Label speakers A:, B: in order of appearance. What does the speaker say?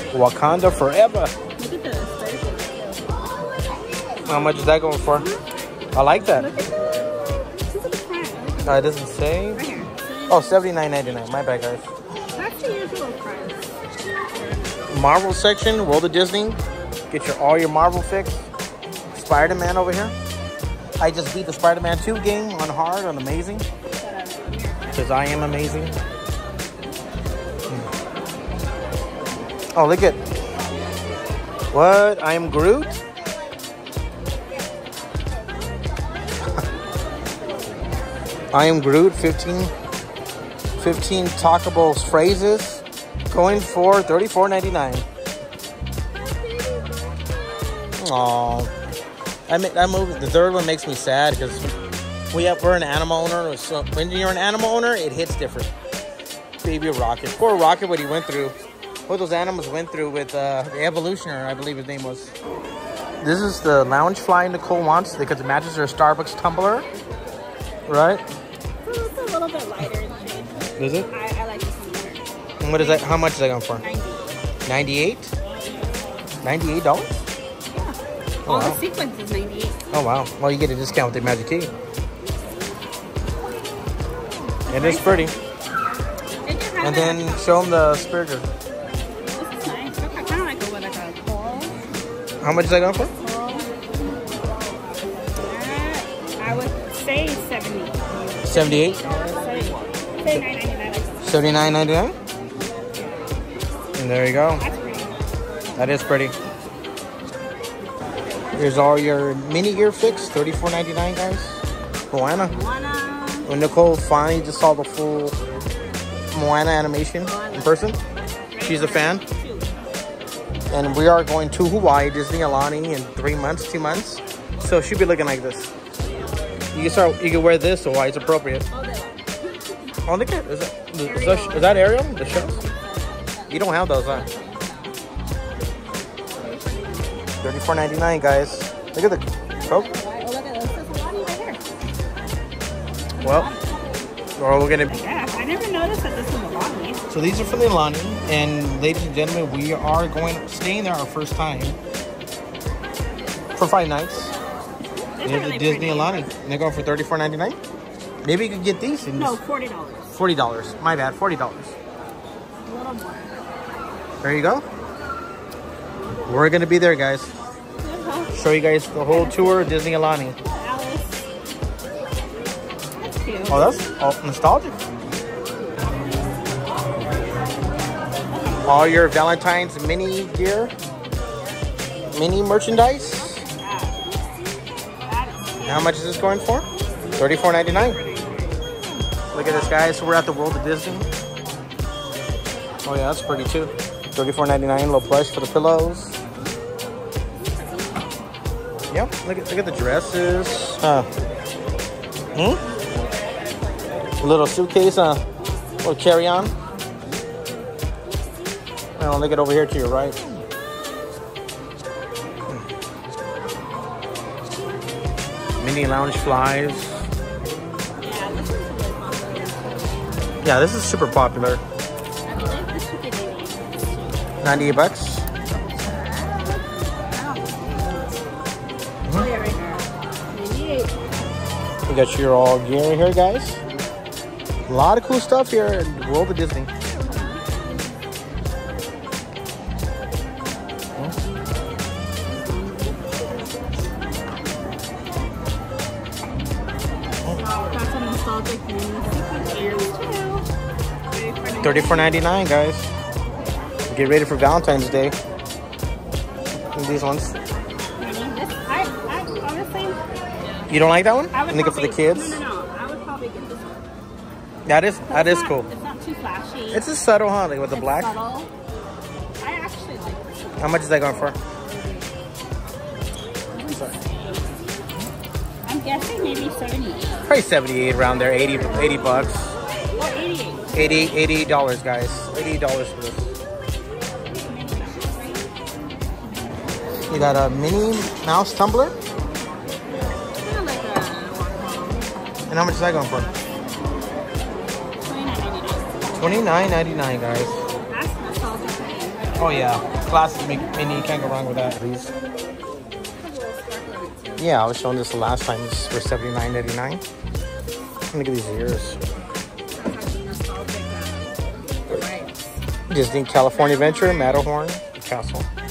A: Wakanda forever.
B: Look at this.
A: How much is that going for? I like that.
B: This. Look at.
A: Uh, it doesn't say. Oh, $79.99. My bad, guys.
B: That's the usual price.
A: Marvel section, World of Disney. Get your all your Marvel fix. Spider-Man over here. I just beat the Spider-Man 2 game on hard on amazing much as I am amazing. Oh, look at what I am Groot. I am Groot. 15, 15 talkable phrases going for thirty-four ninety-nine. Oh, I mean, that movie, the third one makes me sad because we have, we're an animal owner. So when you're an animal owner, it hits different. Baby Rocket. Poor Rocket, what he went through. What those animals went through with uh, the Evolutioner, I believe his name was. This is the lounge fly Nicole wants because it matches her Starbucks tumbler. Right?
B: It's a little bit lighter in shade.
A: Is it?
B: I, I like this one better.
A: And what is that? How much is that going for?
B: 90.
A: 98 $98?
B: Yeah.
A: Oh,
B: All
A: wow.
B: the sequence is 98.
A: Oh, wow. Well, you get a discount with the Magic Key. It is pretty.
B: Did you have
A: And then show them the Spirited.
B: This is nice. Okay, kind of like a, what, like a coral.
A: How much is that going for?
B: Uh, I would say 70.
A: 78
B: Say, say 999 like that.
A: 79 99 And there you go.
B: That's pretty.
A: That is pretty. Here's all your mini ear fix, $34.99, guys. Moana.
B: Moana.
A: When Nicole finally just saw the full Moana animation in person, she's a fan. And we are going to Hawaii, Disney Aulani in three months, two months. So she'll be looking like this. You can start. You can wear this or why it's appropriate. Oh, look at is that, is that, is that Ariel? The shows? You don't have those, huh? Thirty-four ninety-nine, guys. Look at the Coke. Well, or we're gonna.
B: Yeah, I never noticed that this was Aulani.
A: So these are for the Aulani, and ladies and gentlemen, we are going staying there our first time for five nights.
B: These are
A: There's
B: really
A: the Disney
B: pretty.
A: Aulani. And they're going for thirty-four ninety-nine. Maybe you could get these. In
B: No, forty dollars.
A: forty dollars. My bad, forty dollars.
B: A little more.
A: There you go. We're gonna be there, guys.
B: Uh-huh.
A: Show you guys the whole tour of Disney Aulani.
B: Alice. That's.
A: Oh, that's all nostalgic. All your Valentine's mini gear, mini merchandise. How much is this going for? Thirty-four ninety-nine. Look at this, guys. So we're at the World of Disney. Oh yeah, that's pretty too. Thirty-four ninety-nine. Little plush for the pillows. Yep. Look at look at the dresses. Huh. Hmm. Little suitcase. Huh. Little carry-on. Oh, look at over here to your right. Mini lounge flies.
B: Yeah, this is really popular.
A: Yeah, this is super popular.
B: I believe this should be maybe.
A: 98 bucks.
B: Yeah, right here. 98.
A: You got your all gear here, guys. A lot of cool stuff here at World of Disney.
B: Got some nostalgic mini sequence ears too.
A: Thirty-four ninety-nine, guys. Get ready for Valentine's Day. These ones.
B: This, I, I honestly,
A: You don't like that one?
B: I would
A: I think
B: probably,
A: for the kids.
B: No, no, no. I would probably get this one.
A: That is that
B: It's
A: is
B: not-
A: cool.
B: It's not too flashy.
A: It's a subtle, huh? Like with the
B: It's
A: black.
B: subtle. I actually like this.
A: How much is that going for?
B: I'm guessing maybe 78
A: Probably 78 around there, 80, 80 bucks.
B: or 88.
A: 80 80 dollars, guys. 80 dollars for this. You got a Minnie Mouse tumbler,
B: Kind of like a
A: and how much is that going for?
B: 29.99.
A: Twenty nine ninety nine, guys.
B: That's nostalgic for me.
A: Oh yeah, classic Minnie. Can't go wrong with that. These. Yeah, I was showing this the last time. This is for seventy nine ninety nine. Look at these ears. Disney California Adventure, Matterhorn, Castle.